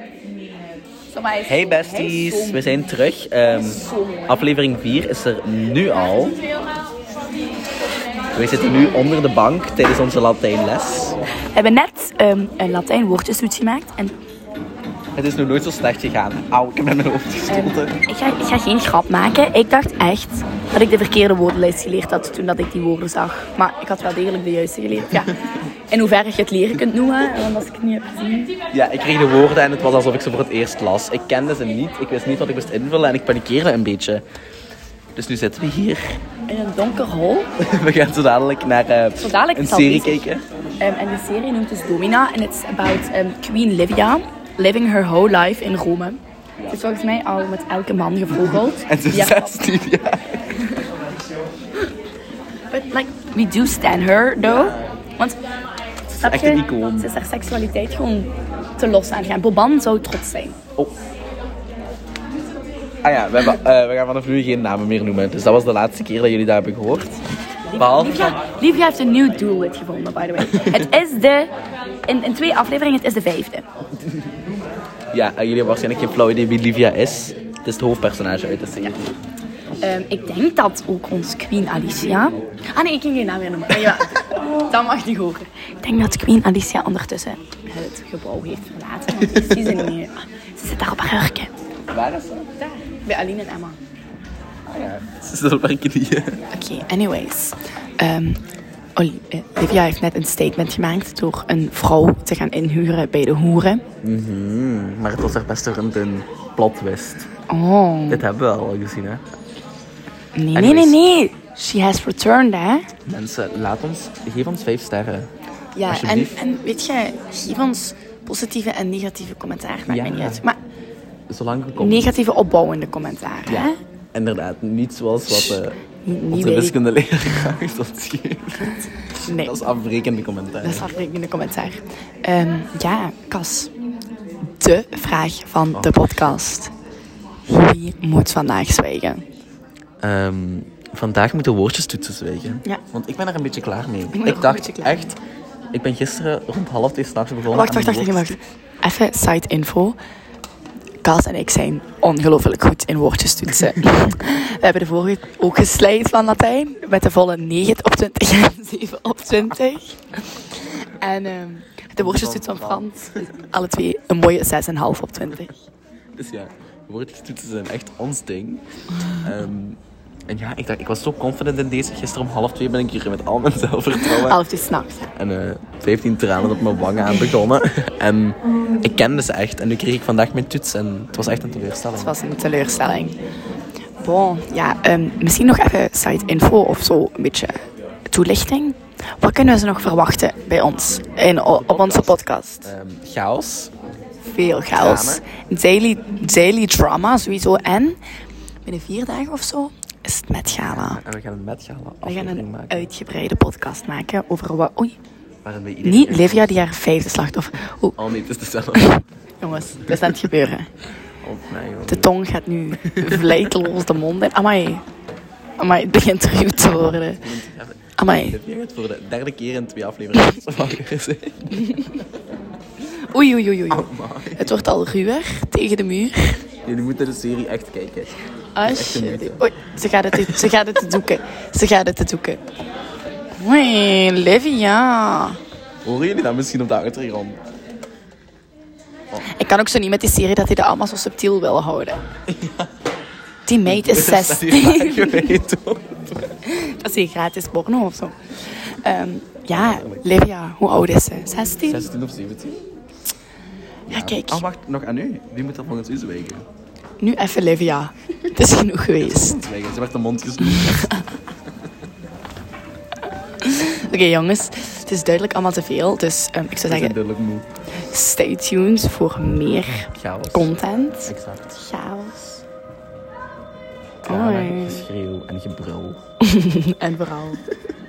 Hey besties, we zijn terug. Ehm, aflevering 4 is er nu al. We zitten nu onder de bank tijdens onze Latijnles. We hebben net ehm, een Latijn woordjestoets gemaakt. En Het is nog nooit zo slecht gegaan. Auw, ik heb met mijn hoofd gestoten. ik ga, ik ga geen grap maken. Ik dacht echt dat ik de verkeerde woordenlijst geleerd had toen dat ik die woorden zag. Maar ik had wel degelijk de juiste geleerd. Ja. In hoeverre je het leren kunt noemen, want als ik het niet heb gezien. Ja, ik kreeg de woorden en het was alsof ik ze voor het eerst las. Ik kende ze niet, ik wist niet wat ik moest invullen en ik panikeerde een beetje. Dus nu zitten we hier. In een donker hol. We gaan zo dadelijk naar eh, Zo dadelijk een is het al serie bezig. kijken. Ehm, en de serie noemt dus Domina. En it's about ehm, Queen Livia living her whole life in Rome. Ze is volgens mij al met elke man gevogeld. En ze Ja. is 16 jaar. But like, we do stan her though. Want snap echt je, een icoon. Ze is haar seksualiteit gewoon te los aan gaan. Boban zou trots zijn. Oh. Ah ja, we, hebben, eh, we gaan vanaf nu geen namen meer noemen. Dus dat was de laatste keer dat jullie dat hebben gehoord. Behalve van... Livia, Livia heeft een nieuw doelwit gevonden, by the way. het is de. In, in twee afleveringen, het is de vijfde. Ja, eh, jullie hebben waarschijnlijk geen flauw idee wie Livia is. Het is het hoofdpersonage uit de serie. Ehm, ik denk dat ook ons Queen Alicia. Ah nee, ik kan geen naam meer noemen. Ah, Ja, dat mag niet horen. Ik denk dat Queen Alicia ondertussen het gebouw heeft verlaten. Want die is er niet meer. Ah, Ze zit daar op haar hurken. Waar is ze? Daar, bij Aline en Emma. Ah ja, ze zit op haar knieën. Oké, anyways. Ehm, Oli- eh, Olivia heeft net een statement gemaakt door een vrouw te gaan inhuren bij de hoeren. Maar het was haar beste vriendin. Plot twist. Oh, Dit hebben we al gezien, hè? nee, nee, nee, nee. She has returned, hè? Mensen, laat ons, geef ons vijf sterren. Ja, en, Alsjeblieft. en weet je, geef ons positieve en negatieve commentaar. Maakt Ja. mij niet uit. Maar Zolang je komt. negatieve opbouwende commentaar, hè? Ja, inderdaad. Niet zoals wat eh Niet- niet onze weet- wiskundeleraar ons geeft. Nee, Dat is afbrekende commentaar. dat is afrekende commentaar. Ehm, ja, Cas. De vraag van Oh. de podcast. Wie moet vandaag zwijgen? Ehm, vandaag moeten woordjes toetsen zwijgen. Ja. Want ik ben er een beetje klaar mee. Ik, er ook een dacht beetje klaar echt... Ik ben gisteren rond half twee s'nachts begonnen Wacht, aan wacht, wacht, die wacht, woord- wacht. Even side info. Kaas en ik zijn ongelooflijk goed in woordjes toetsen. We hebben de vorige ook geslijt van Latijn. Met de volle 9 op 20 en 7 op 20. En ehm, de woordjes toetsen van Frans. Alle twee een mooie 6,5 op 20. Dus ja, woordjes toetsen zijn echt ons ding. Ehm, en ja, ik, dacht, ik was zo confident in deze. Gisteren om half twee ben ik hier met al mijn zelfvertrouwen... Half uur s'nachts. En eh 15 tranen op mijn wangen aan begonnen. en ik kende ze echt. En nu kreeg ik vandaag mijn toets. En het was echt een teleurstelling. Het was een teleurstelling. Bon, ja, ehm, misschien nog even site info of zo, een beetje toelichting. Wat kunnen ze nog verwachten bij ons, in, op onze podcast? Ehm, chaos. Veel chaos. Daily, daily drama sowieso. En binnen vier dagen of zo is het met gala. En we gaan een metgala Ah. We gaan aflevering een maken. uitgebreide podcast maken over wat... Oei, Waarin we iedereen... niet Livia die haar vijfde slachtoffer... Oeh, Oh nee, het is dezelfde. jongens, dat is aan het gebeuren. Oh, nee, joh. De tong gaat nu vlijteloos de mond in. Amai. Amai, het begint ruw te worden. Amai. Heb jij het voor de derde keer in twee afleveringen van gezegd? Oei, oei, oei, oei. Oh Het wordt al ruwer tegen de muur. Jullie moeten de serie echt kijken. Alsjeblieft. Oei, ze gaat het, ze gaat het doeken. Ze gaat het doeken. Oei, Livia. Horen jullie dat misschien op de achtergrond? Ik kan ook zo niet met die serie dat hij dat allemaal zo subtiel wil houden. Die meid is Dat is hier 16. vaak geweest, hoor. Dat is hier gratis porno of zo. Ehm, ja, Livia, hoe oud is ze? 16? 16 of 17? Ja, kijk. Oh, wacht, nog aan u. Wie moet dat volgens u zwijgen? Nu even Livia. Het is genoeg geweest. Zwijgen, ze werd de mond gesnoerd. Oké jongens, het is duidelijk allemaal te veel. Dus ehm, ik zou Ze zijn zeggen, duidelijk moe. stay tuned voor meer Chaos. content. Exact. Chaos. Tranen, Oei. geschreeuw en gebrul. En vooral